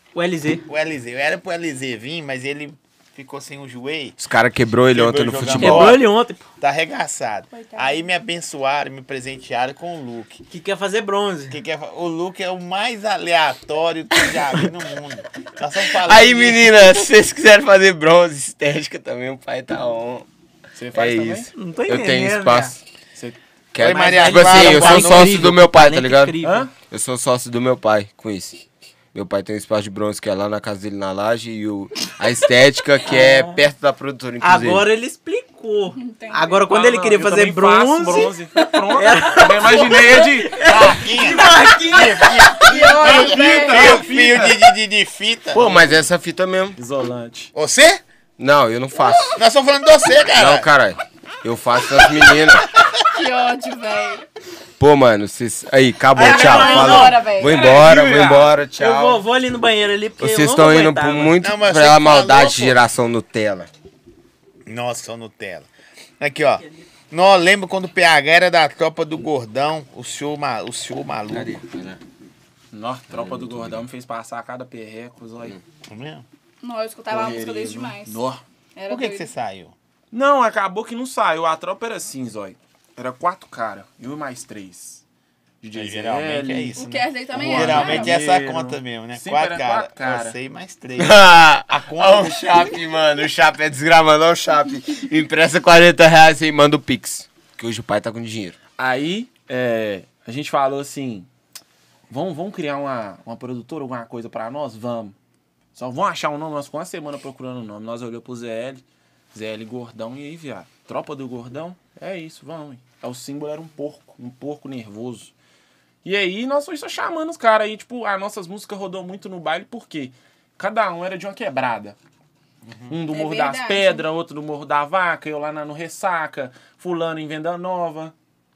O LZ. O LZ. Eu era pro LZ vir, mas ele ficou sem o joelho. os caras quebrou ele Quebrou ontem no jogando futebol. Quebrou ele ontem. Tá arregaçado. Coitado. Aí me abençoaram, me presentearam com o look. Que quer fazer bronze. Que que é- o look é o mais aleatório que eu já vi no mundo. Nós estamos falando. Aí, disso. meninas, se vocês quiserem fazer bronze, estética também, o pai tá on. Você É faz também? isso. Não tô Eu tenho entendendo, espaço. Você- Quero, Oi, Maria tipo assim, Clara, eu boa sou noite. sócio do meu pai, tá Talento ligado? incrível. Hã? Eu sou sócio do meu pai com isso. Meu pai tem um espaço de bronze que é lá na casa dele na laje e o, a estética que é perto da produtora, inclusive. Agora ele explicou. Entendi. Agora, quando Ah, ele não, queria eu fazer também faço bronze, bronze. Pronto. Eu imaginei é de. Marquinha, né? E olha, velho, meu fio de, de, de, de fita. Pô, mas é essa fita mesmo. Isolante. Você? Não, eu não faço. Nós estamos falando de você, cara. Não, caralho. Eu faço das meninas. que ódio, velho. Pô, mano, vocês. Aí, acabou, Ah, tchau. não, não, falou. embora, velho. vou embora, vou embora, eu vou, tchau. vou ali no banheiro ali, porque eu Vocês não estão vou indo aguentar, por mano. muito Não, mas você pela que falou, maldade pô. geração Nutella. Nossa, só Nutella. Aqui, ó. Nó, lembro quando o PH era da tropa do gordão, o senhor, ma, o senhor maluco. Nossa, tropa do gordão me fez passar a cada perreco, zóio. Não é mesmo? Não, eu escutava a música desde demais. Nó. Era Por que, que você tá doido. saiu? Não, acabou que não saiu. A tropa era assim, zóio. Era quatro caras. Eu e mais três. DJ Mas geralmente é Zé, isso, O né? Kersley também era. Geralmente é né? Dinheiro. essa conta mesmo, né? Sempre Quatro era caras. quatro cara. Eu sei mais três. a conta o Chape, mano. O Chape é desgramando. Olha o Chape. Empresta 40 reais e manda o Pix. Que hoje o pai tá com dinheiro. Aí, é, a gente falou assim: vamos, vamos criar uma, uma produtora, alguma coisa pra nós? Vamos. Só vão achar um nome, nós ficamos uma semana procurando o nome. Nós olhamos pro ZL, ZL Gordão, e aí, viado, tropa do Gordão? É isso, vamos. hein. Aí O símbolo era um porco, um porco nervoso. E aí, nós foi só chamando os caras aí, tipo, as nossas músicas rodou muito no baile, porque cada um era de uma quebrada. Um do É Morro das verdade. Pedras, outro do Morro da Vaca, eu lá na, no Ressaca, fulano em Venda Nova.